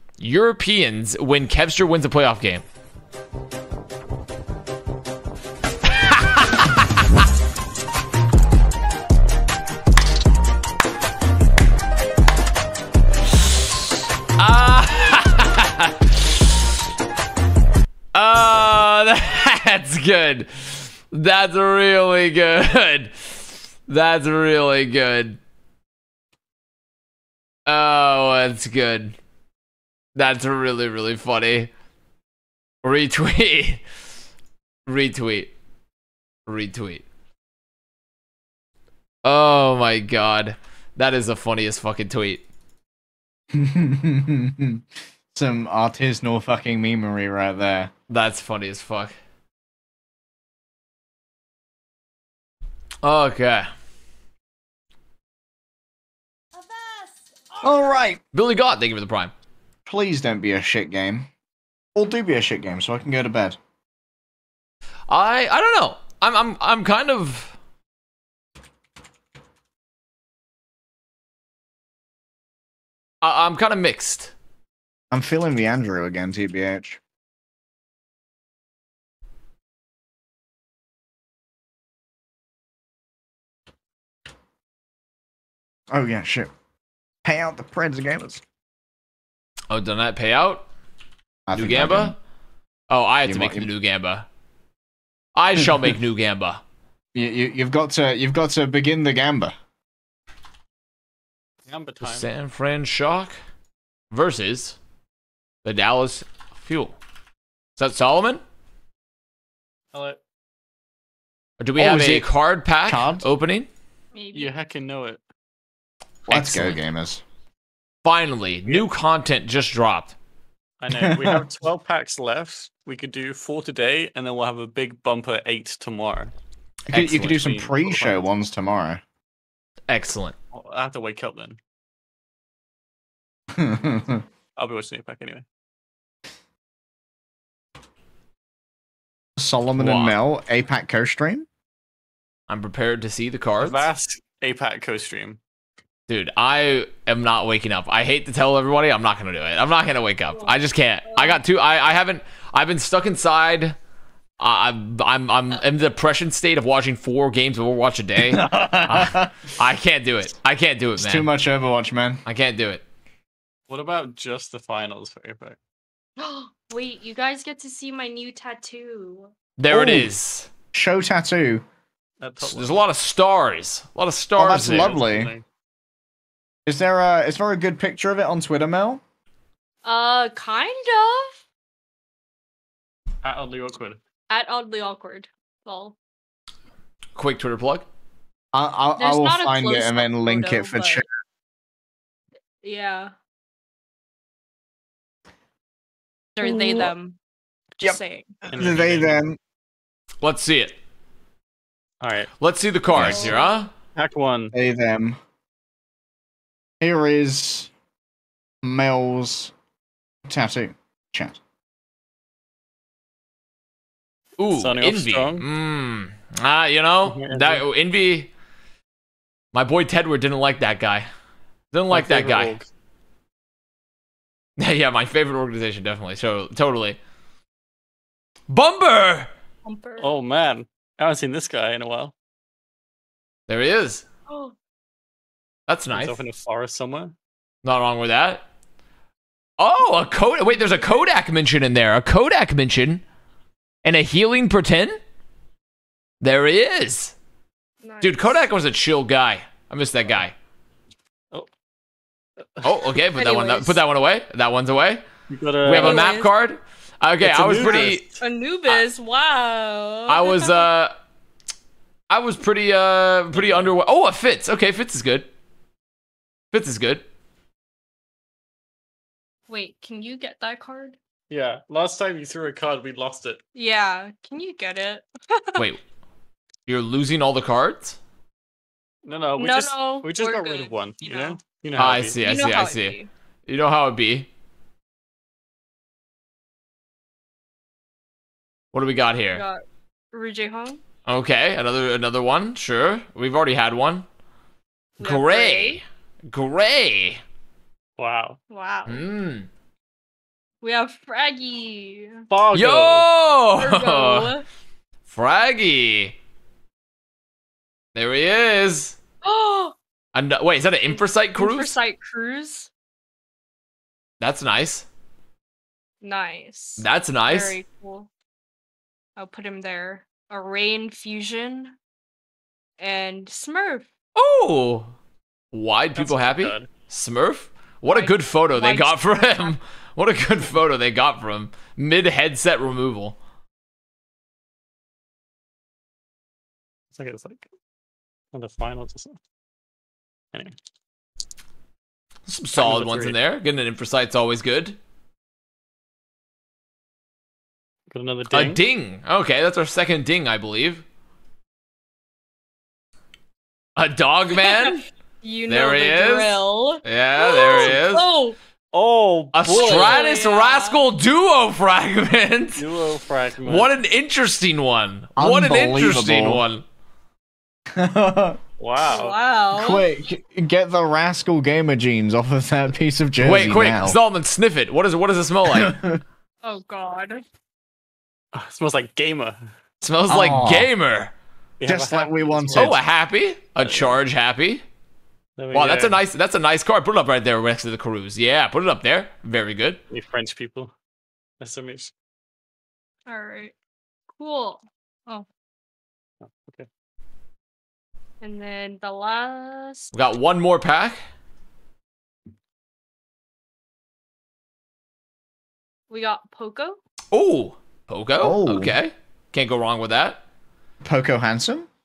Europeans when Kevster wins a playoff game. Ah, Ah, that's good. That's really good. That's really good. Oh, that's good. That's really, really funny. Retweet. Retweet. Retweet. Oh my god. That is the funniest fucking tweet. Some artisanal fucking memery right there. That's funny as fuck. Okay. All right. Billy God, thank you for the prime. Please don't be a shit game. Or do be a shit game so I can go to bed. I I don't know. I'm I'm I'm kind of I, I'm kind of mixed. I'm feeling the Andrew again, TBH. Oh yeah, shit. Pay out the Preds gamers. Oh, done that pay out? I New think I Gamba? Oh, I have You to make the new Gamba. I shall make new Gamba. You, you, you've got to you've got to begin the Gamba. Gamba The. San Fran Shock versus the Dallas Fuel. Is that Solomon? Hello. Or do we Oh, have a card pack card? opening? Maybe. You heckin' know it. Let's Excellent. go, gamers. Finally, new content just dropped. I know. We have 12 packs left. We could do four today, and then we'll have a big bumper eight tomorrow. You could, you could do some pre-show ones tomorrow. Excellent. I have to wake up then. I'll be watching the pack anyway. Solomon Wow. and Mel APAC co-stream. I'm prepared to see the cards. Vast APAC co-stream. Dude, I am not waking up. I hate to tell everybody, I'm not gonna do it. I'm not gonna wake up. I just can't. I got two. I, I haven't. I've been stuck inside. I- I'm I'm I'm in the depression state of watching four games of Overwatch a day. I, I can't do it. I can't do it, It's man. too much Overwatch, man. I can't do it. What about just the finals for APAC? Wait, you guys get to see my new tattoo. There it Ooh. is. Show tattoo. That There's a lot of stars. A lot of stars. Oh, that's there. lovely. Is there a is there a good picture of it on Twitter, Mel? Uh, kind of. At oddly awkward. At oddly awkward. Well, Quick Twitter plug. I I, I will find it and then link photo, it for but- chat. yeah. Or they them. Just Yep. saying. And They then- then Let's see it. All right. Let's see the cards here, huh? Pack one. they them. Here is Mel's tattoo chat. Ooh, Starting Envy. Mm. Ah, you know that Envy. My boy Tedward didn't like that guy. Didn't like that guy. org. yeah, my favorite organization, definitely. So totally. Bumper. Bumper. Oh man, I haven't seen this guy in a while. There he is. Oh, That's nice. off in a forest somewhere. Not wrong with that. Oh, a Kodak. Wait, there's a Kodak mention in there. A Kodak mention, and a healing pretend. There he is, dude. Kodak was a chill guy. I miss that guy. Oh. Oh, okay. Put that one. Put that one away. That one's away. You got a. we have a map card. Okay, It's I a was pretty. list. Anubis. wow. I was uh, I was pretty uh, pretty underwhelmed. Oh, it fits. Okay, fits is good. Fits is good. Wait, can you get that card? Yeah. Last time you threw a card, we lost it. Yeah, can you get it? Wait, you're losing all the cards? No, no. We No, just no, we just we're got rid of one. you You know. know. You know. Ah, how I it be. see. I see. I see. You know how it be. What do we got here? We here? got Rujie Hong. Okay, another another one. Sure, we've already had one. We got Gray, gray. Wow. Wow. Hmm. We have Fraggi. Fargo. Yo, Virgo. Fraggi. There he is. Oh, And wait, is that an Infrasight cruise? Oversight Cruise. That's nice. Nice. That's nice. Very cool. I'll put him there. A Rain Fusion. And Smurf. Oh, wide That's people happy? bad. Smurf? What a good photo they got for him. What a good photo they got for him. Mid headset removal. It's like it's like on the finals or something. Anyway. Some solid ones in there. Getting an Infrasight's always good. Got another ding. A ding. ding. Okay, that's our second ding, I believe. A dog man? You There know he the is. drill. yeah, there he is. Oh, oh, A boy. Stratus Yeah. Rascal duo fragment. Duo fragment. What an interesting one. What an interesting one. Wow. wow. Quick, get the rascal gamer jeans off of that piece of jersey Wait, quick, now. Solomon, sniff it. What is it? What does it smell like? Oh, God. Smells like gamer. smells Aw. like gamer. We Just like we happy as wanted. Oh, a happy, a uh, charge happy. There we Wow, that's a nice that's a nice card. Put it up right there next to the Caruso. Yeah, put it up there. Very good. You French people. SMH. All right. Cool. Oh. Oh, okay. And then the last. We got one more pack. We got Poko. Oh, Poko. Oh. Okay, can't go wrong with that. Poko Handsome?